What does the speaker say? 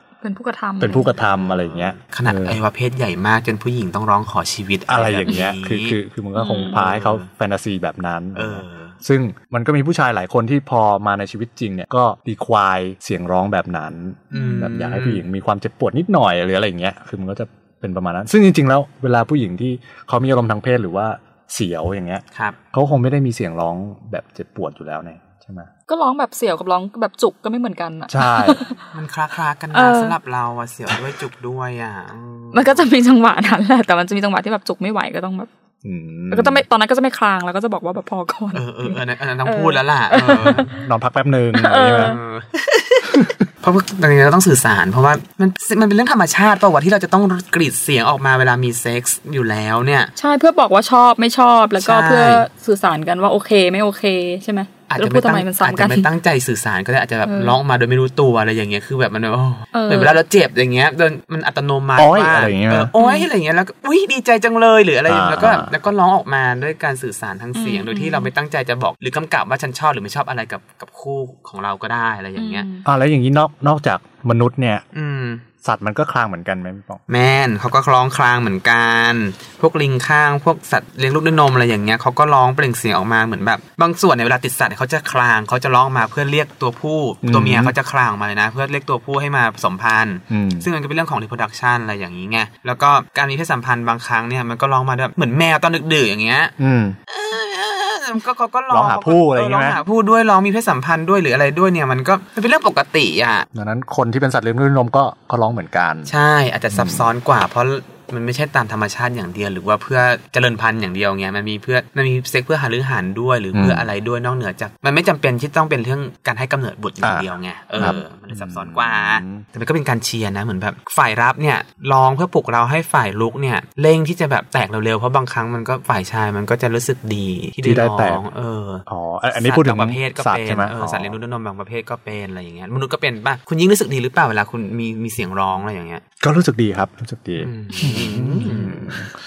เป็นผู้กระทำ เป็นผู้กระทำอะไรเงี้ย ขนาด เออ ไอวาเพศใหญ่มากจนผู้หญิงต้องร้องขอชีวิต อะไรอย่างเงี้ย แบบ คือ นี้ คือคือมันก็คงพาให้เขาแฟนตาซีแบบนั้น เออ ซึ่งมันก็มีผู้ชายหลายคนที่พอมาในชีวิตจริงเนี่ยก็ดีควายเสียงร้องแบบนั้น อืม แบบอยากให้ผู้หญิงมีความเจ็บปวดนิดหน่อยหรืออะไรอย่างเงี้ยคือมันก็จะเป็นประมาณนั้น ซึ่งจริง ๆ แล้วเวลาผู้หญิงที่เขามีอารมณ์ทางเพศหรือว่าเสียวอย่างเงี้ย ครับ เขาคงไม่ได้มีเสียงร้องแบบเจ็บปวดอยู่แล้วเนี่ยใช่ไหม ก็ร้องแบบเสียวกับร้องแบบจุกก็ไม่เหมือนกันอ่ะ ใช่ มันคลาคลาๆกัน เอ นะ อ สำหรับเราอะเสียวด้วยจุกด้วยอะอืม มันก็จะมีจังหวะนั้นแหละแต่มันจะมีจังหวะที่แบบจุกไม่ไหวก็ต้องแบบ อืม แล้วก็จะไม่ตอนนั้นก็จะไม่คลางแล้วก็จะบอกว่าแบบพอก่อน เออเออเอออันนั้นอันนั้นต้องพูดแล้วล่ะเออน อนพักแป๊บหนึ่งอะไรเงี้ย เออเพราะว่าตอนนี้เราต้องสื่อสาร เพราะว่ามันมันเป็นเรื่องธรรมชาติเปล่าวะที่เราจะต้องกรีดเสียงออกมาเวลามีเซ็กส์อยู่แล้วเนี่ย ใช่เพื่อบอกว่าชอบไม่ชอบแล้วก็ ใช่ เพื่อสื่อสารกันว่าโอเคไม่โอเคใช่ไหม อาจ แล้ว จะ พู ไม่ ดทำ ตั้งอาจไมมันซ้ำกั จะ น ไม่ตั้งใจสื่อสารก็ได้อาจจะแบบ เออ ร้องมาโดยไม่รู้ตัวอะไรอย่างเงี้ยคือแบบมันแบบโอ้ เออ เหมือนเวลาเราเจ็บอย่างเงี้ยโดนมันอัตโนมัติ อ้อย ว่า อะไรอย่างเงี้ย เออโอ้ยอะไรอย่างเงี้ยแล้วก็อุ้ยดีใจจังเลยหรืออะไรอย่างเงี้ยแล้วก็ อ่าอ่า แล้วก็ร้องออกมาด้วยการสื่อสารทางเสียง โดยที่เราไม่ตั้งใจจะบอกหรือกำกับว่าฉันชอบหรือไม่ชอบอะไรกับกับคู่ของเราก็ได้อะไรอย่างเงี้ย อ่าแล้วอย่างนี้นอกนอกจากมนุษย์เนี่ย อืม สัตว์มันก็คลางเหมือนกันไหมพี่ปอง แมนเขาก็ร้องครางเหมือนกัน พวกลิงข้างพวกสัตว์เลี้ยงลูกด้วยนมอะไรอย่างเงี้ยเขาก็ร้องเปล่งเสียงออกมาเหมือนแบบ บางส่วนในยเวลาติดสัตว์เนี่ยเขาจะครางเขาจะร้องมาเพื่อเรียกตัวผู้ อืม ตัวเมียเขาจะครางออกมาเลยนะ เพื่อเรียกตัวผู้ให้มาผสมพันธุ์ อืม ซึ่งมันก็เป็นเรื่องของ reproduction อะไรอย่างนี้ไงแล้วก็การมีเพศสัมพันธ์บางครั้งเนี่ยมันก็ร้องมาด้วยเหมือนแมวตอนดึกๆอย่างเงี้ย อืม ก็เขาก็ ร้องหาผู้อะไรอย่างงี้ ร้อง ไหม หาผู้ด้วยร้องมีเพศสัมพันธ์ด้วยหรืออะไรด้วยเนี่ยมันก็มันเป็นเรื่องปกติอ่ะ ดังนั้นคนที่เป็นสัตว์เลี้ยงด้วยนมก็ก็ร้องเหมือนกัน ใช่อาจจะซับซ้อนกว่า เพราะมันไม่ใช่ตามธรรมชาติอย่างเดียว หรือว่าเพื่อเจริญพันธุ์อย่างเดียวไงมันมีเพื่อมันมีเซ็กเพื่อหาหรือหันด้วยหรือเพื่อ ม อะไรด้วยนอกเหนือจาก มันไม่จำเป็นที่ต้องเป็นเรื่องการให้กำเนิดบุตรอย่าง อ่า เดียวไงเอ ครับ อมันเลยซับซ้อนกว่า อืม แต่มันก็เป็นการเชียร์นะเหมือนแบบฝ่ายรับเนี่ยร้องเพื่อปลุกเราให้ฝ่ายลุกเนี่ยเร่งที่จะแบบแตกเร็วๆเพราะบางครั้งมันก็ฝ่ายชายมันก็จะรู้สึกดีที่ได้ร้องเออ อ๋ออันอันนี้พูดถึง สัตว์บาประเภทก็ สัต เป็นว์ใช่ไหม เออสัตว์เลี้ยงลูกด้วยนมบางประเภทก็เป็นอะไรอย่างเงี้ยมนุษย์ก็เป็นป่ะคุณยิ่งรู้สึกดีหรือเปล่าเวลาคุณมีมีเสียงร้องอะไรอย่างเงี้ย ก็รู้สึกดีครับรู้สึกดี